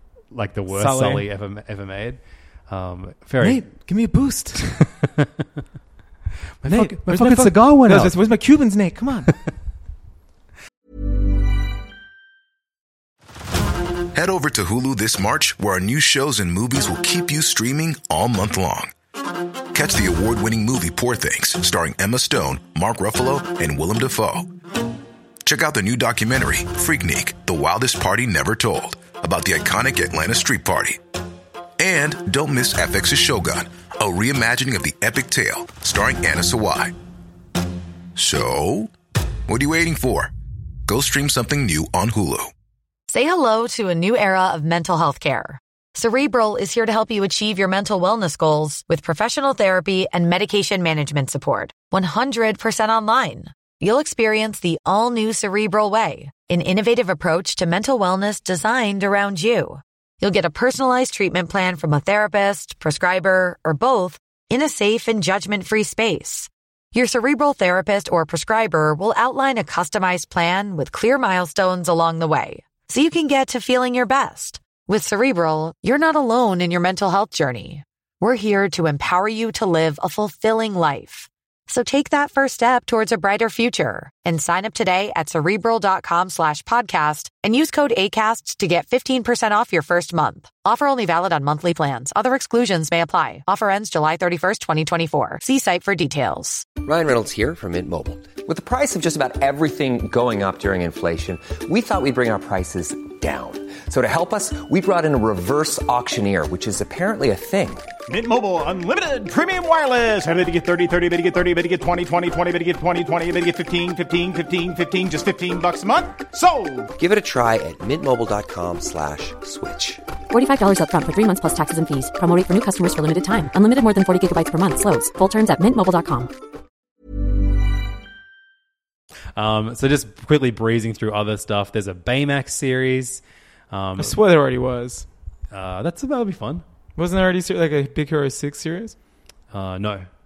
like the worst Sully, Sully. ever ever made. Um, very. give me a boost. my fuck- my fucking cigar went out. Where's my Cuban snake? Come on. Head over to Hulu this March, where our new shows and movies will keep you streaming all month long. Catch the award winning movie Poor Things, starring Emma Stone, Mark Ruffalo, and Willem Dafoe. Check out the new documentary, Freaknik The Wildest Party Never Told, about the iconic Atlanta Street Party. And don't miss FX's Shogun, a reimagining of the epic tale, starring Anna Sawai. So, what are you waiting for? Go stream something new on Hulu. Say hello to a new era of mental health care. Cerebral is here to help you achieve your mental wellness goals with professional therapy and medication management support. 100% online. You'll experience the all new Cerebral Way, an innovative approach to mental wellness designed around you. You'll get a personalized treatment plan from a therapist, prescriber, or both in a safe and judgment free space. Your cerebral therapist or prescriber will outline a customized plan with clear milestones along the way so you can get to feeling your best. With Cerebral, you're not alone in your mental health journey. We're here to empower you to live a fulfilling life. So take that first step towards a brighter future and sign up today at cerebral.com slash podcast and use code ACAST to get 15% off your first month. Offer only valid on monthly plans. Other exclusions may apply. Offer ends July 31st, 2024. See site for details. Ryan Reynolds here from Mint Mobile. With the price of just about everything going up during inflation, we thought we'd bring our prices down. So to help us, we brought in a reverse auctioneer, which is apparently a thing. Mint Mobile unlimited premium wireless. Ready to get 30, 30, bit to get 30, bit to get 20, 20, 20, bit to get 20, 20, bit to get 15, 15, 15, 15 just 15 bucks a month. So, Give it a try at mintmobile.com slash switch. $45 upfront for three months plus taxes and fees. Promo rate for new customers for limited time. Unlimited more than 40 gigabytes per month. Slows. Full terms at mintmobile.com. Um, so just quickly breezing through other stuff. There's a Baymax series. Um, I swear there already was. uh, that's that'll be fun. Wasn't there already ser- like a Big Hero Six series? Uh, no.